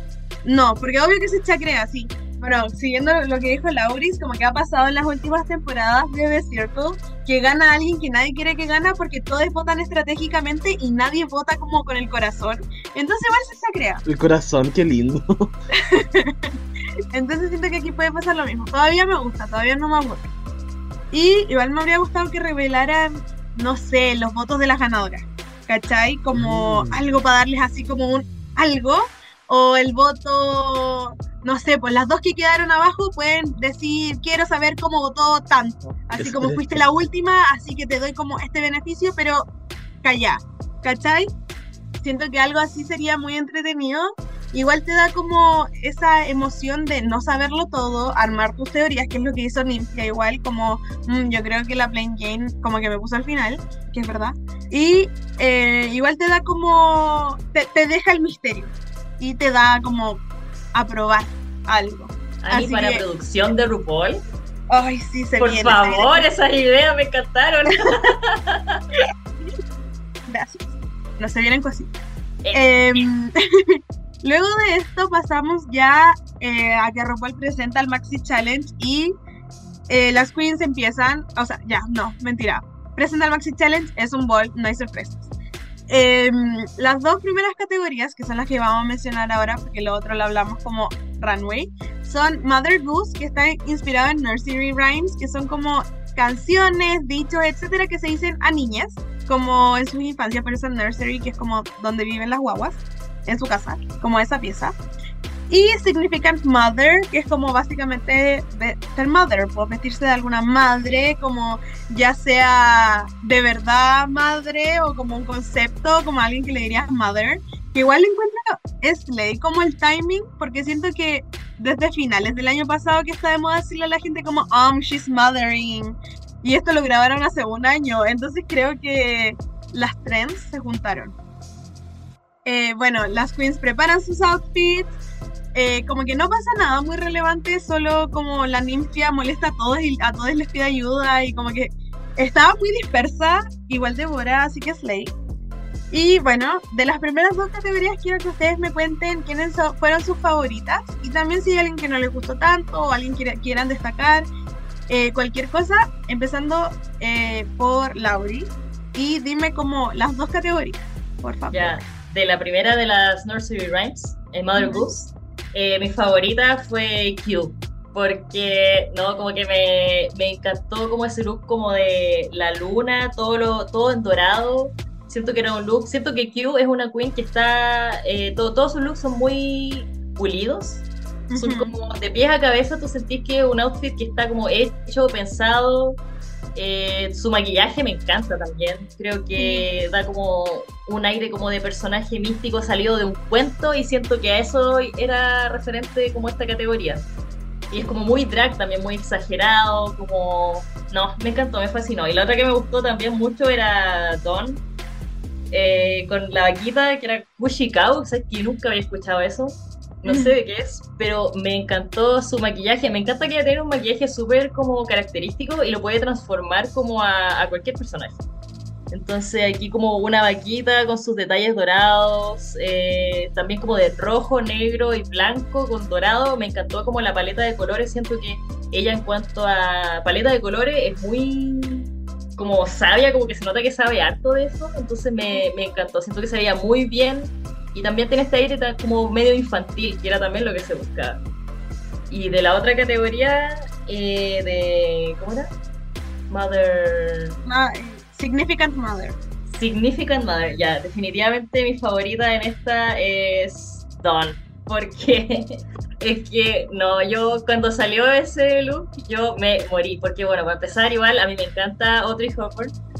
No, porque obvio que se chacrea, sí. Bueno, siguiendo lo que dijo Lauris, como que ha pasado en las últimas temporadas de The Circle, que gana alguien que nadie quiere que gana porque todos votan estratégicamente y nadie vota como con el corazón. Entonces igual se chacrea. El corazón, qué lindo. Entonces siento que aquí puede pasar lo mismo. Todavía me gusta, todavía no me aburre. Y igual me habría gustado que revelaran, no sé, los votos de las ganadoras. ¿Cachai? Como Mm. algo para darles así como un algo. O el voto, no sé, pues las dos que quedaron abajo pueden decir, quiero saber cómo votó tanto. Así como es- fuiste la última, así que te doy como este beneficio, pero calla. ¿Cachai? Siento que algo así sería muy entretenido. Igual te da como esa emoción de no saberlo todo, armar tus teorías, que es lo que hizo Nymphia, igual como mm, yo creo que la Plain Jane como que me puso al final, que es verdad. Y eh, igual te da como, te, te deja el misterio y te da como a probar algo. A mí Así para que- producción de RuPaul. Ay, sí, se Por viene. se viene. favor, esas ideas me encantaron. Gracias. No se vienen cositas. Eh. Em, luego de esto pasamos ya eh, a que RuPaul presenta el Maxi Challenge y eh, las queens empiezan, o sea, ya, no, mentira. Presenta el Maxi Challenge, es un ball, no hay sorpresas. Em, las dos primeras categorías, que son las que vamos a mencionar ahora, porque lo otro lo hablamos como Runway, son Mother Goose, que está inspirado en Nursery Rhymes, que son como canciones, dichos, etcétera, que se dicen a niñas, como en su infancia, pero es el nursery, que es como donde viven las guaguas, en su casa, como esa pieza. Y Significant Mother, que es como básicamente ser mother, pues vestirse de alguna madre, como ya sea de verdad madre o como un concepto, como alguien que le dirías mother. Que igual encuentro es ley como el timing, porque siento que desde finales del año pasado que está de moda decirle a la gente como, um, she's mothering. Y esto lo grabaron hace un año, entonces creo que las trends se juntaron. Eh, bueno, las queens preparan sus outfits. Eh, como que no pasa nada muy relevante, solo como la ninfia molesta a todos y a todos les pide ayuda y como que estaba muy dispersa, igual Deborah, así que Slay. Y bueno, de las primeras dos categorías quiero que ustedes me cuenten quiénes so- fueron sus favoritas y también si hay alguien que no les gustó tanto o alguien que quieran destacar, eh, cualquier cosa, empezando eh, por Lauri. Y dime como las dos categorías, por favor. Ya, de la primera de las Nursery Rhymes, en Mother. Goose, eh, mi favorita fue Q. Porque, no, como que me, me encantó como ese look como de la luna, todo, lo, todo en dorado. Siento que era un look, siento que Q es una queen que está, eh, todo- todos sus looks son muy pulidos. Son Ujú. como de pies a cabeza, tú sentís que es un outfit que está como hecho, pensado. Eh, su maquillaje me encanta también. Creo que da como un aire como de personaje místico salido de un cuento y siento que a eso era referente como esta categoría. Y es como muy drag también, muy exagerado, como... No, me encantó, me fascinó. Y la otra que me gustó también mucho era Dawn, eh, con la vaquita que era Cow, ¿sabes que nunca había escuchado eso? No sé de qué es, pero me encantó su maquillaje. Me encanta que ella tiene un maquillaje súper como característico y lo puede transformar como a, a cualquier personaje. Entonces aquí como una vaquita con sus detalles dorados, eh, también como de rojo, negro y blanco con dorado. Me encantó como la paleta de colores. Siento que ella en cuanto a paleta de colores es muy como sabia, como que se nota que sabe harto de eso. Entonces me, me encantó. Siento que se veía muy bien. Y también tiene este aire como medio infantil, que era también lo que se buscaba. Y de la otra categoría, eh, de... ¿Cómo era? Mother... Ah, Significant Mother. Significant Mother, ya, definitivamente mi favorita en esta es Dawn, porque es que, no, yo cuando salió ese look, yo me morí, porque bueno, para empezar igual, a mí me encanta Audrey Hopper,